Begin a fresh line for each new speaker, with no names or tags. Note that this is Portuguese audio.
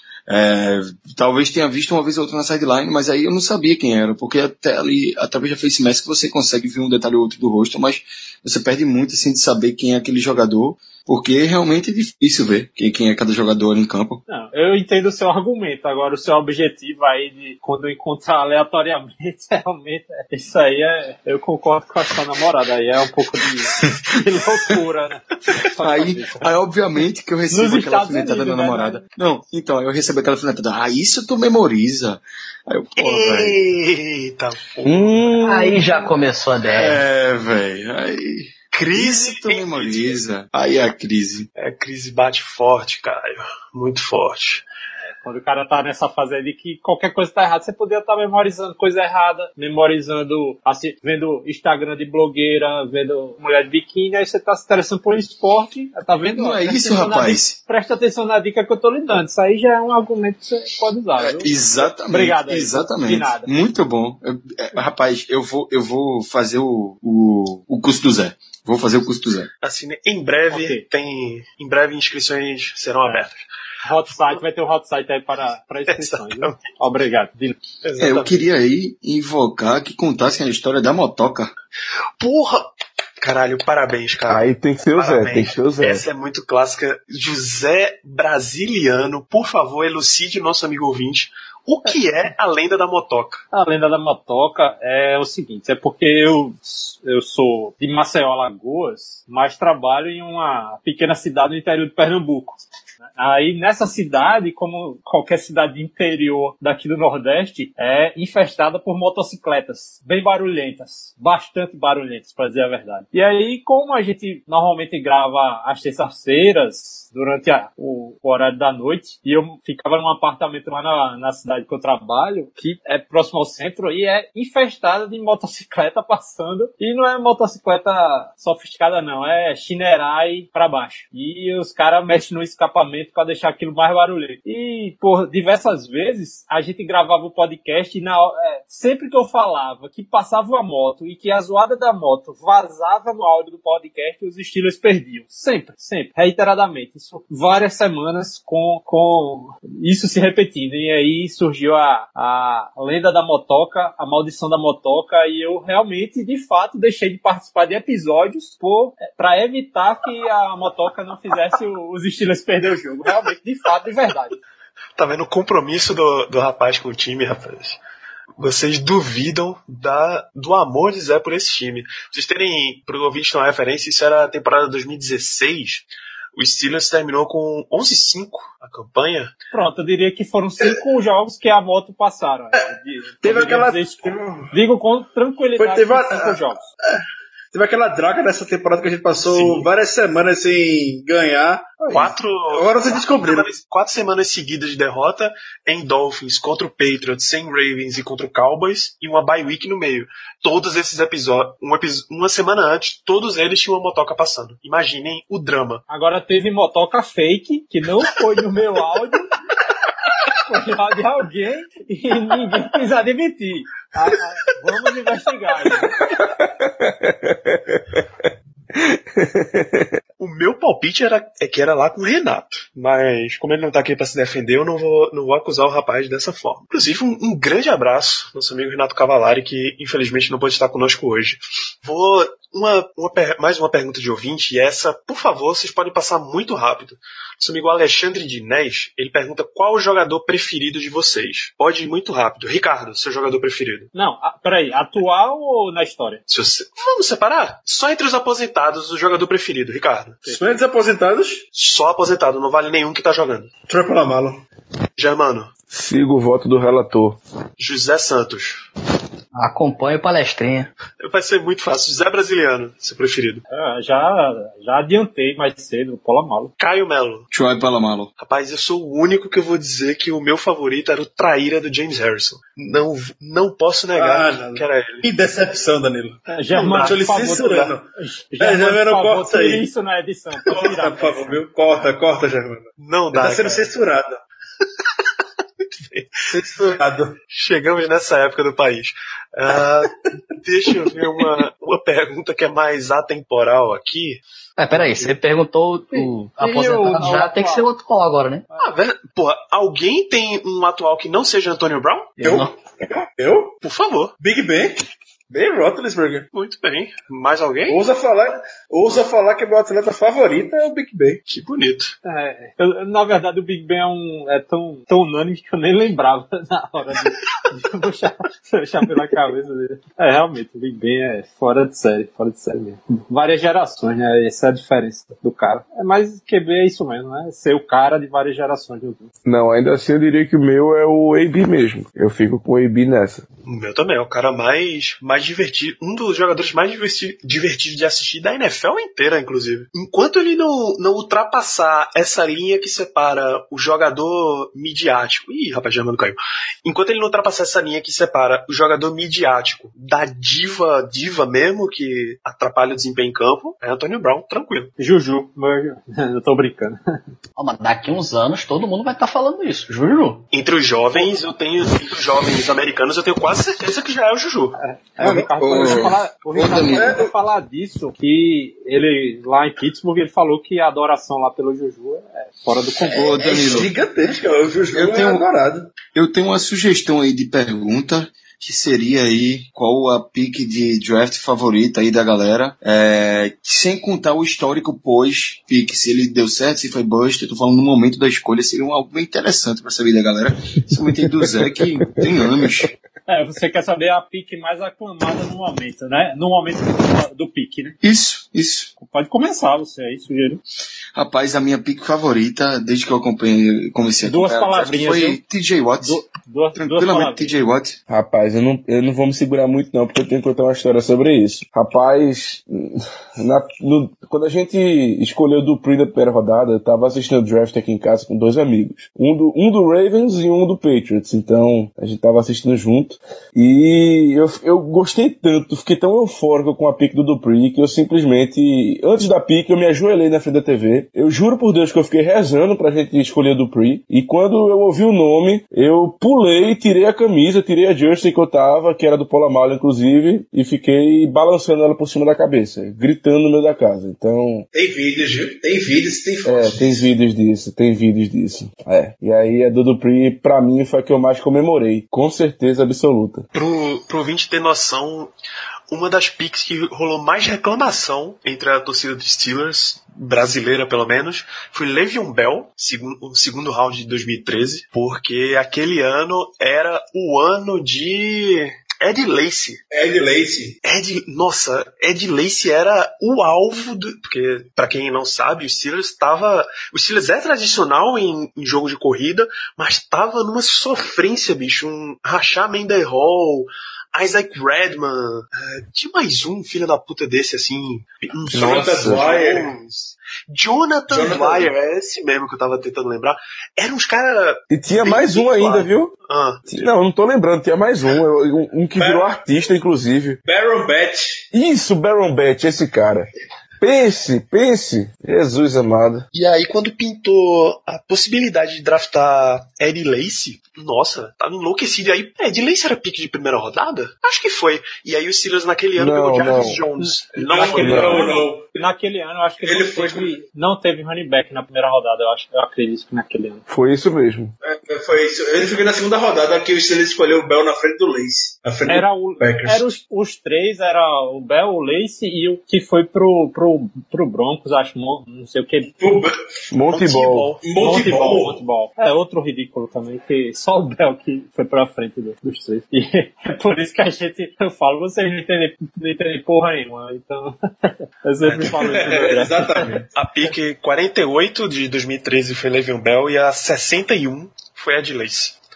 É, talvez tenha visto uma vez ou outra na sideline, mas aí eu não sabia quem era, porque até ali, através da Face Mask, você consegue ver um detalhe ou outro do rosto, mas você perde muito assim de saber quem é aquele jogador, porque realmente é difícil ver quem, é cada jogador ali em campo.
Não, eu entendo o seu argumento. Agora, o seu objetivo aí de quando eu encontrar aleatoriamente, realmente, é- isso aí é. Eu concordo com a sua namorada. Aí é um pouco de, de loucura, né?
Aí, aí, obviamente, que eu recebo
Nos
aquela
Estados
alfinetada
Unidos,
da
né,
namorada. Não, então, eu recebo aquela alfinetada. Ah, isso tu memoriza. Aí eu, pô, velho.
Eita, pô.
hum,
Aí já começou a DR.
É, velho. Aí.
Crise
tu memoriza. Aí é a crise.
É, a crise bate forte, Caio. Muito forte.
Quando o cara tá nessa fase de que qualquer coisa tá errada, você poderia estar memorizando coisa errada, memorizando, assim, vendo Instagram de blogueira, vendo mulher de biquíni, aí você tá se interessando por esporte, tá vendo?
Não é isso, rapaz.
dica- presta atenção na dica que eu tô lhe dando. Isso aí já é um argumento que você pode usar,
É,
viu?
exatamente.
Obrigado aí,
Exatamente.
de nada.
Muito bom. Eu- é, rapaz, eu vou, eu vou fazer o, o, o curso do Zé. Vou fazer o curso do Zé.
Assim, em breve
Ok.
tem. Em breve inscrições serão abertas.
Hot site, vai ter um hot site aí para, para inscrições? Obrigado.
É, eu queria aí invocar que contassem a história da motoca.
Porra! Caralho, parabéns, cara.
aí tem que ser o Zé, tem que ser o Zé.
Essa é muito clássica. José Brasiliano, por favor, elucide o nosso amigo ouvinte. O que é a lenda da motoca?
A lenda da motoca é o seguinte, é porque eu, eu sou de Maceió, Alagoas, mas trabalho em uma pequena cidade no interior de Pernambuco. Aí nessa cidade, como qualquer cidade interior daqui do Nordeste, é infestada por motocicletas, bem barulhentas, bastante barulhentas, para dizer a verdade. E aí, como a gente normalmente grava às terças-feiras, durante a- o, o horário da noite, e eu ficava num apartamento lá na, na cidade que eu trabalho, que é próximo ao centro, e é infestada de motocicleta passando, e não é motocicleta sofisticada não, é chinerai pra baixo. E os caras mexem no escapamento pra deixar aquilo mais barulhento. E por diversas vezes a gente gravava o podcast e na é, sempre que eu falava que passava uma moto e que a zoada da moto vazava no áudio do podcast, os estilos perdiam. Sempre, sempre, reiteradamente. Isso várias semanas com, com isso se repetindo. E aí surgiu a, a lenda da motoca, a maldição da motoca, e eu realmente, de fato, deixei de participar de episódios por, pra evitar que a motoca não fizesse os estilos perder jogo. Realmente, de fato, de verdade.
Tá vendo o compromisso do, do rapaz com o time, rapaz? Vocês duvidam da, do amor de Zé por esse time. Pra vocês terem, pro ouvinte uma referência, isso era a temporada 2016. O Steelers terminou com 11-5 a campanha.
Pronto, eu diria que foram cinco jogos que a moto passaram. De-
Teve aquela-
dizer Digo com tranquilidade
Foi, teve a-
cinco jogos.
Teve aquela draga dessa temporada que a gente passou
Sim.
várias semanas sem ganhar.
Quatro,
Agora vocês descobriram.
semanas- quatro semanas seguidas de derrota em Dolphins contra o Patriots, sem Ravens e contra o Cowboys, e uma bye week no meio. Todos esses episódios, um epi- uma semana antes, todos eles tinham uma motoca passando. Imaginem o drama.
Agora teve motoca fake, que não foi no meu áudio. Foi de alguém e ninguém quis admitir. Ah, ah, vamos investigar. né?
O meu palpite era é que era lá com o Renato, mas como ele não tá aqui pra se defender, eu não vou, não vou acusar o rapaz dessa forma. Inclusive, um, um grande abraço, nosso amigo Renato Cavalari, que infelizmente não pode estar conosco hoje. Vou uma, uma mais uma pergunta de ouvinte, e essa, por favor, vocês podem passar muito rápido. Nosso amigo Alexandre Dinés, ele pergunta qual o jogador preferido de vocês. Pode ir muito rápido. Ricardo, seu jogador preferido.
Não, ah, peraí, atual ou na história?
Se você- Vamos separar? Só entre os aposentados, o jogador preferido, Ricardo.
Sonhos aposentados,
Só aposentado, não vale nenhum que tá jogando.
Troy Polamalu.
Germano,
Sigo o voto do relator.
José Santos.
Acompanhe o palestrinha.
Vai ser muito fácil. José Brasiliano, seu preferido.
Ah, já, já adiantei mais cedo, Pola Malo.
Caio Melo.
Troy Palomalo.
Rapaz, eu sou o único que eu vou dizer que o meu favorito era o traíra do James Harrison. Não, não posso negar
Ah,
que era ele.
Que decepção, Danilo.
Germano,
Deixa eu lhe
por favor,
censurando.
Germano,
Germano, corta aí.
isso na edição. pra
Corta, por favor, viu? Corta, corta, Germano.
Não dá.
Tá sendo
cara.
censurado. Censurado.
Chegamos nessa época do país. Ah, deixa eu ver uma, uma pergunta que é mais atemporal aqui.
É, peraí, você perguntou o aposentado,
o-
já tem que ser outro qual agora, né?
Ah, velho, porra, alguém tem um atual que não seja Antônio Brown?
Eu?
Não.
Eu?
Por favor.
Big Ben? Ben Roethlisberger.
Muito bem. Mais alguém?
Ousa falar, ousa falar que meu atleta favorito é o Big Ben.
Que bonito.
É, eu- na verdade, o Big Ben é, um, é tão, tão unânime que eu nem lembrava na hora de, de puxar, puxar pela cabeça dele. É, realmente, o Big Ben é fora de série, fora de série mesmo. Várias gerações, né? Essa é a diferença do cara. É, mas QB é isso mesmo, né? Ser o cara de várias gerações. meu Deus.
Não, ainda assim eu diria que o meu é o AB mesmo. Eu fico com o AB nessa.
O meu também, é o cara mais, mais divertido, um dos jogadores mais diverti divertidos de assistir da NFL inteira, inclusive. Enquanto ele não, não ultrapassar essa linha que separa o jogador midiático. Ih, rapaz, Germano caiu. Enquanto ele não ultrapassar essa linha que separa o jogador midiático da diva, diva mesmo, que atrapalha o desempenho em campo, é Antônio Brown, tranquilo.
Juju, mas eu tô brincando.
Ó, mas daqui uns anos todo mundo vai estar falando isso. Juju.
Entre os jovens, eu tenho, entre os jovens americanos, eu tenho quase certeza que já é o Juju.
É, o Ricardo falar, o Ricardo a falar disso, que ele, lá em Pittsburgh, ele falou que a adoração lá pelo Juju é fora do comum.
É
Danilo,
gigantesco. O Juju
Eu
é
tenho-
adorado.
eu tenho uma sugestão aí de pergunta que seria aí qual a pick de draft favorita aí da galera, é, sem contar o histórico pós-pick, se ele deu certo, se foi bust, eu tô falando no momento da escolha, seria um algo bem interessante pra saber da galera, principalmente aí do Zé, que tem anos.
É, você quer saber a pique mais aclamada no momento, né? No momento do, do pique, né?
Isso, isso.
Pode começar você aí, sugiro.
Rapaz, a minha pick favorita, desde que eu acompanhei, comecei a
Duas palavrinhas,
foi
viu?
TJ Watt.
Du, duas,
Tranquilamente. TJ Watt.
Rapaz, eu não, eu não vou me segurar muito não, porque eu tenho que contar uma história sobre isso. Rapaz, na- no- quando a gente escolheu o Dupree da primeira rodada, eu tava assistindo o draft aqui em casa com dois amigos. Um do, um do Ravens e um do Patriots. Então, a gente tava assistindo junto. E eu, eu gostei tanto, fiquei tão eufórico com a pick do Dupree, que eu simplesmente, antes da pick, eu me ajoelhei na frente da TV. Eu juro por Deus que eu fiquei rezando pra gente escolher o Dupree. E quando eu ouvi o nome, eu pulei, tirei a camisa, tirei a jersey que eu tava, que era do Polamalu, inclusive, e fiquei balançando ela por cima da cabeça, gritando no meio da casa. Então,
Tem vídeos, viu? Tem vídeos, tem
é,
fotos.
tem vídeos disso, tem vídeos disso. É. E aí a do Dupree, pra mim, foi a que eu mais comemorei. Com certeza absoluta.
Pro, pro ouvinte ter noção, uma das picks que rolou mais reclamação entre a torcida dos Steelers brasileira pelo menos, foi Le'Veon Bell, segundo, o segundo round de 2013, porque aquele ano era o ano de Ed Lacy.
Ed Lacy.
Ed, nossa, Ed Lacy era o alvo do, porque para quem não sabe, o Steelers estava, o Steelers é tradicional em, em jogo de corrida, mas estava numa sofrência, bicho, um Rashad Mendes Hall, Isaac Redman, uh, tinha mais um filho da puta desse assim, um
Jonathan Dwyer.
Jonathan,
Jonathan
Dwyer, é esse mesmo que eu tava tentando lembrar. Eram uns caras.
E tinha mais um
claro.
ainda, viu?
Ah,
Não, não tô lembrando, tinha mais um. Um, um que virou artista, inclusive.
Baron Bet.
Isso, Baron Bet, esse cara. Pense, pense. Jesus amado.
E aí, quando pintou a possibilidade de draftar Eddie Lacy, nossa, tava enlouquecido. E aí, Eddie Lacy era pique de primeira rodada? Acho que foi. E aí, o Steelers naquele ano
Não,
pegou Jarvis
não.
Jones. Não.
Não.
ano,
não.
Naquele ano, eu acho que
Ele
não,
foi
teve, não teve running back na primeira rodada. Eu, acho, eu acredito que naquele ano.
Foi isso mesmo.
É, foi isso. Ele ficou na segunda rodada que o Steelers escolheu o Bell na frente do Lace. Na frente
Era,
do
o,
Packers.
era os, os três, era o Bell, o Lace e o que foi pro, pro, pro Broncos, acho, mo- não sei o que.
O
Monte Ball.
Monte Ball.
Monte Ball. É outro ridículo também, que só o Bell que foi pra frente do- dos três. E é por isso que a gente, eu falo, vocês não entendem, não entendem porra nenhuma, então eu sempre falo isso.
É,
draft.
exatamente.
A pique 48 de 2013 foi Le'Veon Bell e a 61 foi Ed Lacy.